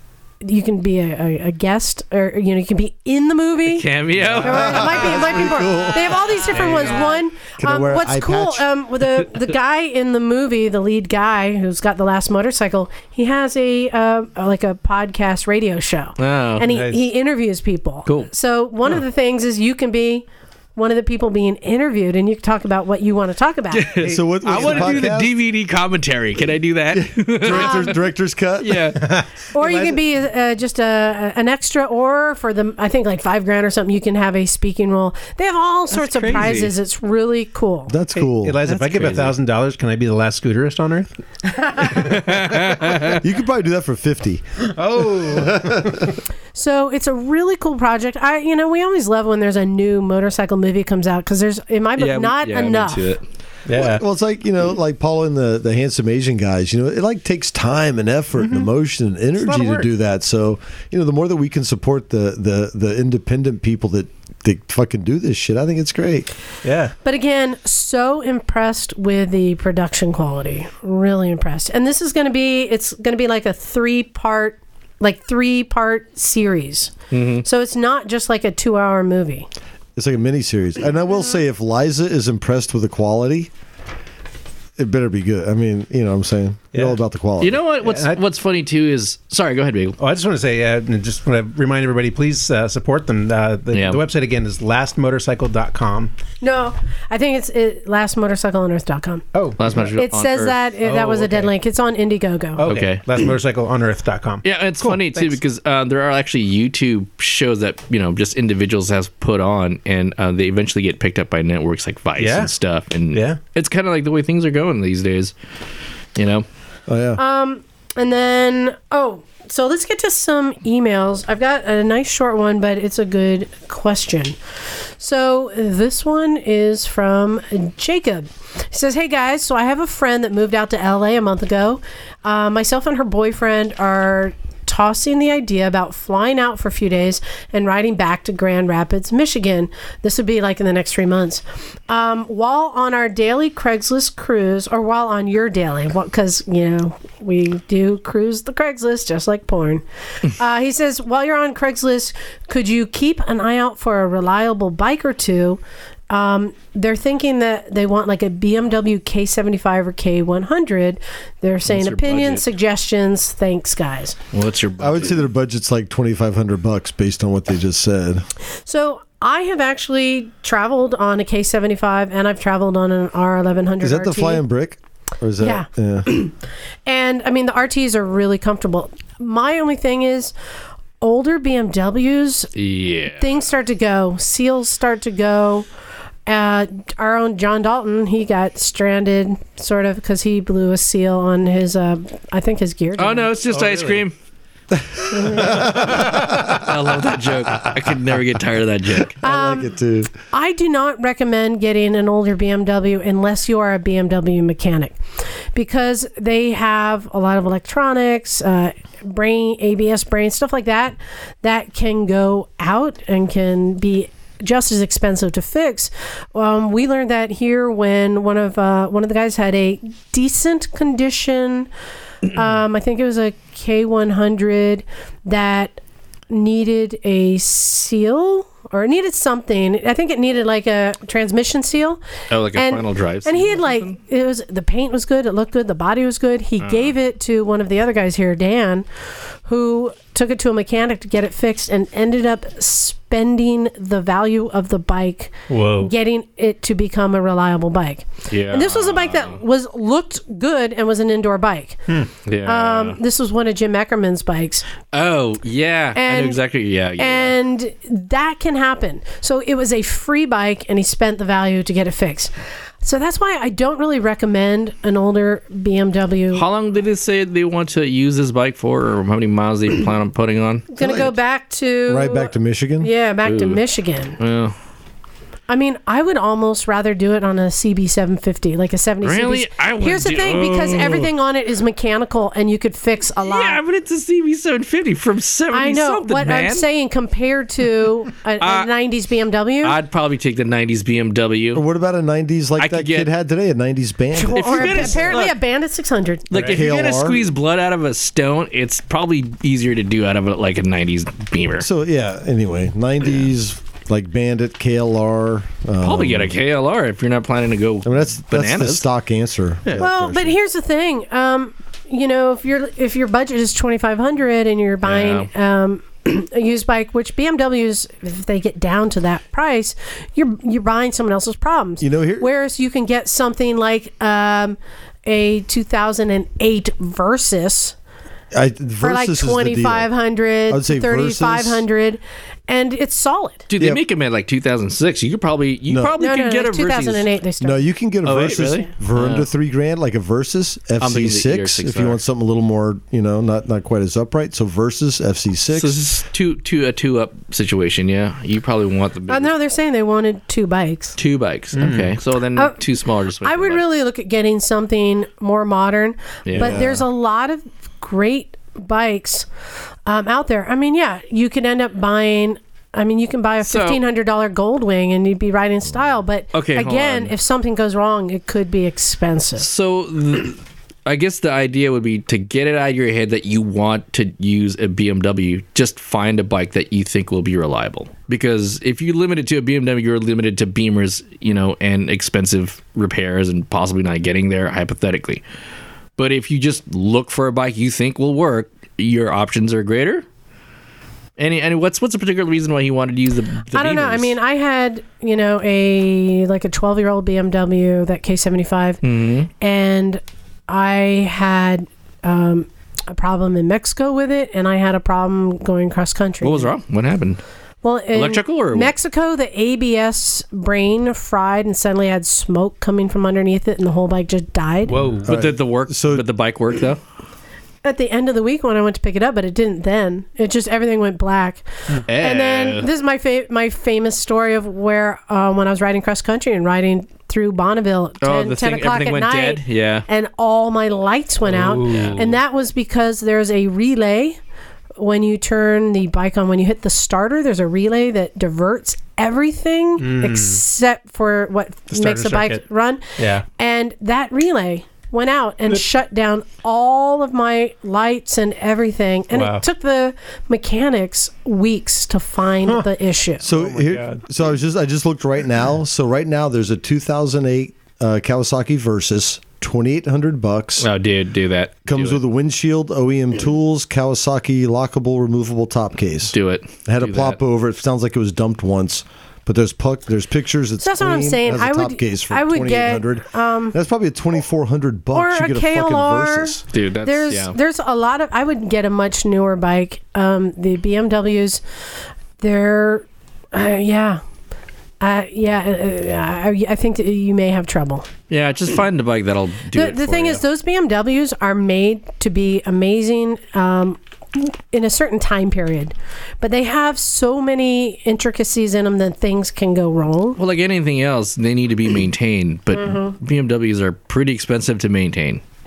You can be a, a, a guest, or you know, you can be in the movie. Cameo. It might be, it might be more. They have all these different There ones. you One, Can I um, wear an what's eye cool, patch? um, with the the guy in the movie, the lead guy who's got the last motorcycle, he has a uh, like a podcast radio show, Oh. and he, Nice. he interviews people. Cool. So one of the things is you can be one of the people being interviewed, and you can talk about what you want to talk about. So what- I what's want the to do the podcast? DVD commentary. Can I do that? Director's, director's cut. Yeah. or you can be uh, just a, an extra, or for the I think like five grand or something, you can have a speaking role. They have all sorts of crazy. prizes. It's really cool. That's cool. Eliza, if I That's give a crazy. thousand dollars, can I be the last scooterist on Earth? you could probably do that for fifty. Oh. So it's a really cool project. I, you know, we always love when there's a new motorcycle movie comes out because there's, in my book, not enough. Yeah. Well, it's like you know, like Paul and the the handsome Asian guys. You know, it like takes time and effort and emotion and Mm-hmm. a lot of energy to work. do that. So you know, the more that we can support the the the independent people that that fucking do this shit, I think it's great. Yeah. But again, so impressed with the production quality. Really impressed. And this is going to be, it's going to be like a three part, like three part series. Mm-hmm. Mhm. So it's not just like a two hour movie. It's like a mini series. And I will say, if Liza is impressed with the quality, it better be good. I mean, you know what I'm saying? It's all about the quality. You know what? What's what's funny too is sorry. Go ahead, Bagel. Oh, I just want to say, uh, and just want to remind everybody, please uh, support them. Uh, the, the website again is lastmotorcycle.com. No, I think it's it, lastmotorcycleonearth.com. Oh, Last match It on says Earth. Oh, that it- that was a dead link. It's on Indiegogo. Okay. Lastmotorcycleonearth.com. Yeah, it's funny too because uh, there are actually YouTube shows that you know just individuals have put on, and uh, they eventually get picked up by networks like Vice Yeah. and stuff. And Yeah. it's kind of like the way things are going these days. You know. Oh yeah. Um, and then oh, so let's get to some emails. I've got a nice short one, but it's a good question. So this one is from Jacob. He says, "Hey guys, so I have a friend that moved out to LA a month ago. Uh, myself and her boyfriend are." Tossing the idea about flying out for a few days and riding back to Grand Rapids, Michigan. This would be like in the next three months. Um, while on our daily Craigslist cruise, or while on your daily, because, you know, we do cruise the Craigslist just like porn. uh, he says, while you're on Craigslist, could you keep an eye out for a reliable bike or two? Um, they're thinking that they want like a BMW K75 or K100. They're saying your opinions, budget? suggestions. Thanks, guys. What's your? I would say their budget's like twenty five hundred bucks based on what they just said. So I have actually traveled on a K75 and I've traveled on an R1100. Is that the RT. flying brick? Or is that yeah. And I mean, the RTs are really comfortable. My only thing is older BMWs, Yeah. things start to go, seals start to go. Uh, our own John Dalton, he got stranded sort of because he blew a seal on his, uh, I think his gear. Oh no, it's just ice cream. I love that joke. I could never get tired of that joke. I like it too. I do not recommend getting an older BMW unless you are a BMW mechanic because they have a lot of electronics, uh, brain, ABS brain, stuff like that, that can go out and can be just as expensive to fix. Um, we learned that here when one of uh, one of the guys had a decent condition. Um, I think it was a K100 that needed a seal or it needed something. I think it needed like a transmission seal. Oh, like a final drive And he had like it was the paint was good, it looked good, the body was good. He Mm. gave it to one of the other guys here, Dan, who took it to a mechanic to get it fixed and ended up spending the value of the bike Whoa. getting it to become a reliable bike. Yeah. And this was a bike that was looked good and was an indoor bike. Hmm. Yeah. Um, this was one of Jim Ackerman's bikes. oh yeah. I and- know exactly. Yeah. yeah. And that can happen. So it was a free bike, and he spent the value to get it fixed. So that's why I don't really recommend an older BMW. How long did it say they want to use this bike for, or how many miles they plan on putting on? Gonna go back to Right back to Michigan? Yeah, back to Ooh. Michigan. Yeah. I mean, I would almost rather do it on a CB750, like a 70 Really? CB. I would Here's the do- thing because Oh. everything on it is mechanical and you could fix a lot. Yeah, but it's a CB750 from 70 I know something, what man. I'm saying compared to a, a Uh, 90s BMW. I'd probably take the 90s BMW. Or what about a 90s like that Kid had today a nineties band. If or you're a- gonna- apparently look, a Bandit 600. Like if you're gonna KLR? squeeze blood out of a stone, it's probably easier to do out of a, like a '90s Beamer. So yeah, anyway, nineties like Bandit, KLR. Um, probably get a KLR if you're not planning to go I mean that's that's the bananas. stock answer. Well, but here's the thing. Um, you know, if your if your budget is twenty five hundred and you're buying um, a used bike, which BMWs, if they get down to that price, you're you're buying someone else's problems. You know, here whereas you can get something like um, a two thousand and eight Versus. I, for like Versus is the deal. 2500 I would say Versus. 3500 and it's solid Dude, they make them at like 2006. You could probably you probably No, could no, get no, a 2008 they No, you can get a Oh, wait, versus really? Oh. for under Yeah. three grand, like a versus I'm thinking the FC6. If you ER6R. want something a little more, you know, not not quite as upright. So versus FC6. So this is two two a two up situation. Yeah, you probably want the big uh, no they're saying they wanted two bikes two bikes. Hmm. Okay, so then Uh, two smaller. Just I would really look at getting something more modern, Yeah. but there's a lot of great bikes um, out there. I mean, yeah, you could end up buying. I mean, you can buy a So- fifteen hundred dollar Gold Wing and you'd be riding style. But Okay, hold again, on. if something goes wrong, it could be expensive. So, th- I guess the idea would be to get it out of your head that you want to use a BMW. Just find a bike that you think will be reliable. Because if you limit it to a BMW, you're limited to Beamers, you know, and expensive repairs and possibly not getting there hypothetically. But if you just look for a bike you think will work, your options are greater. And, and what's what's the particular reason why he wanted to use the? the I don't know. I mean, I had you know a like a 12 year old BMW that K75, Mhm. and I had um, a problem in Mexico with it, and I had a problem going cross country. what was wrong? What happened? Well, in Electrical or what? Mexico, the ABS brain fried and suddenly had smoke coming from underneath it, and the whole bike just died. Whoa! But did the work? So but the bike work though. At the end of the week when I went to pick it up, but it didn't then. It just everything went black. Eh, And then this is my fa- my famous story of where um, when I was riding cross country and riding through Bonneville at 10, Oh, the 10 thing- o'clock everything at went night, dead? Yeah. and all my lights went out, Ooh. and that was because there's a relay when you turn the bike on when you hit the starter. There's a relay that diverts everything Mm. except for what The makes starter the bike circuit. run. Yeah. And that relay went out and shut down all of my lights and everything. And Wow. it took the mechanics weeks to find the issue. Oh So here, so I was just I just looked right now. So right now there's a 2008 uh, Kawasaki Versus 2800 bucks. Oh, dude, do that. Comes with a windshield, OEM tools, Kawasaki lockable removable top case. Do it. I had a plop over. It sounds like it was dumped once, but there's puck, there's pictures. It's So that's what I'm clean. It saying. has a I top would- case for I would get, 2800. um, that's probably a 2400 bucks. or you a get a KLR. fucking Versus, dude. there's there's a lot of I would get a much newer bike. Um, the BMWs, they're uh, yeah, uh, yeah. Uh, I, I think that you may have trouble. Yeah, just find a bike that'll do the it. the for thing you. is, those BMWs are made to be amazing um, in a certain time period, but they have so many intricacies in them that things can go wrong. Well, like anything else, they need to be maintained, but Mhm. BMWs are pretty expensive to maintain.